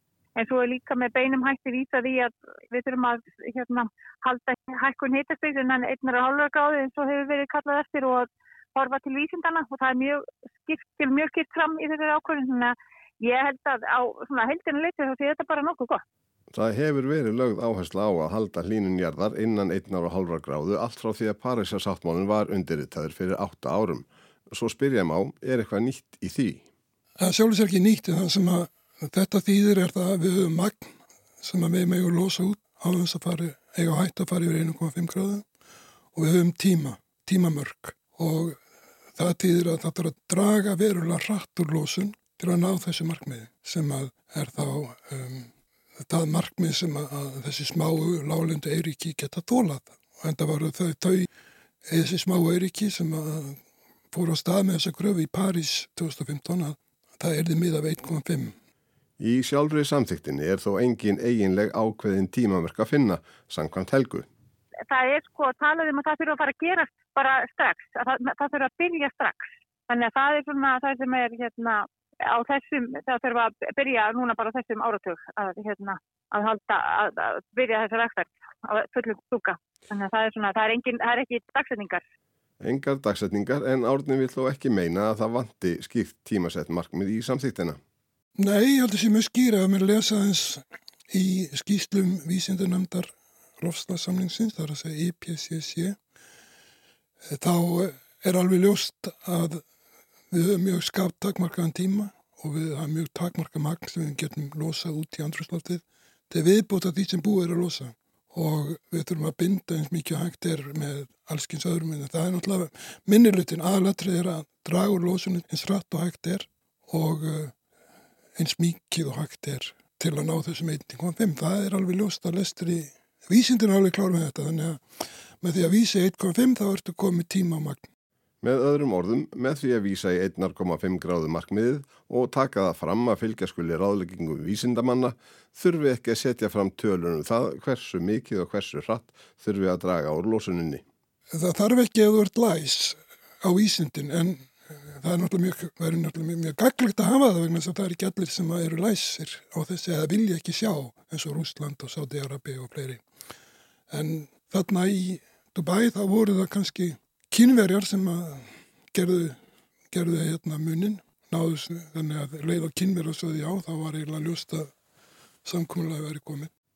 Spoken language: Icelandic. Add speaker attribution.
Speaker 1: En svo er líka með beinum hætti vísa því að við þurfum að hérna, halda hækkun hittasteg en einnar og hálfur gráði eins og hefur verið kallað eftir og að horfa til vísindana og það er mjög skipt til mjög skipt fram í þessari ákvörðin þannig að ég held að á heldinu leiti þá sé þetta bara nokkuð gott.
Speaker 2: Það hefur verið lögð áhersla á að halda hlínunjarðar innan einnar og halvra gráðu allt frá því að Parísarsáttmálinn var undirriðtaður fyrir átta árum. Svo spyrjum á, er eitthvað nýtt í því?
Speaker 3: Það er ekki nýtt en það sem að þetta þýðir er það að við höfum magn sem að við meðum losa út á þess að fari, eiga hægt að fara yfir 1,5 gráðu og við höfum tíma, tímamörk. Og það týðir að það þarf að draga verulega hratt úr lósun til að ná þessu markmiði sem að er þá um, það markmið sem að, að þessi smáu lálendu eiriki geta þólað og enda varu þau þau þessi smáu eiriki sem að fór á stað með þessa gröfi í París 2015 að það erði miða af 1,5.
Speaker 2: Í sjálfrið samþyktinni er þó engin eiginleg ákveðin tímaverk að finna, sangkvæmt helgu.
Speaker 1: Það er sko að tala um að það þurfa að fara að gera bara strax, það, það þurfa að byrja strax. Þannig að það er svona það sem er hérna á þessum, það þurfa að byrja núna bara þessum áratug að, hérna, að halda, að, að byrja þessar vegferð á fullum stúka. Þannig að það er svona, það er, engin, það er ekki dagsetningar.
Speaker 2: Engar dagsetningar en árni vil þó ekki meina að það vanti skýrt tímasett markmið í samþyktina.
Speaker 3: Nei, ég held að sé mjög skýra að mér lesa eins í skýslum vísindunamdar lofslagssamlingsins, það er að segja IPCC, þá er alveg ljóst að við höfum mjög skapt takmarkaðan tíma og við hafum mjög takmarkað magn sem við getum losað út í andrúrslóftið til viðbúta því sem búið er að losa og við þurfum að binda eins mikið hægt er með allskins öðrum en það er náttúrulega minnilutin aðlatrið er að draga úr losunum eins rætt og hægt er og eins mikið og hægt er til að ná þessum 1.5. Það er alveg ljóst að lestur í vísindin alveg klár með þetta þannig að með því að vísa 1.5 þá ertu komið tíma á magn.
Speaker 2: Með öðrum orðum, með því að vísa í 1,5 gráðu markmiðið og taka það fram að fylgja skuli ráðleggingum vísindamanna þurfi ekki að setja fram tölunum það hversu mikið og hversu hratt þurfi að draga úr losuninni.
Speaker 3: Það þarf ekki að ert læs á vísindin en það er náttúrulega mjög, er náttúrulega mjög, mjög gaglegt að hafa það vegna að það er ekki allir sem eru læsir á þessi eða vilja ekki sjá eins og Rúsland og Sáti-Arabi og fleiri. En þarna í Dubai þá voru það kannski kynverjar sem að gerðu, gerðu hérna munin, náðus þannig að leið á kynverjar svo því á þá var eiginlega ljóst að samkómulega verið komið.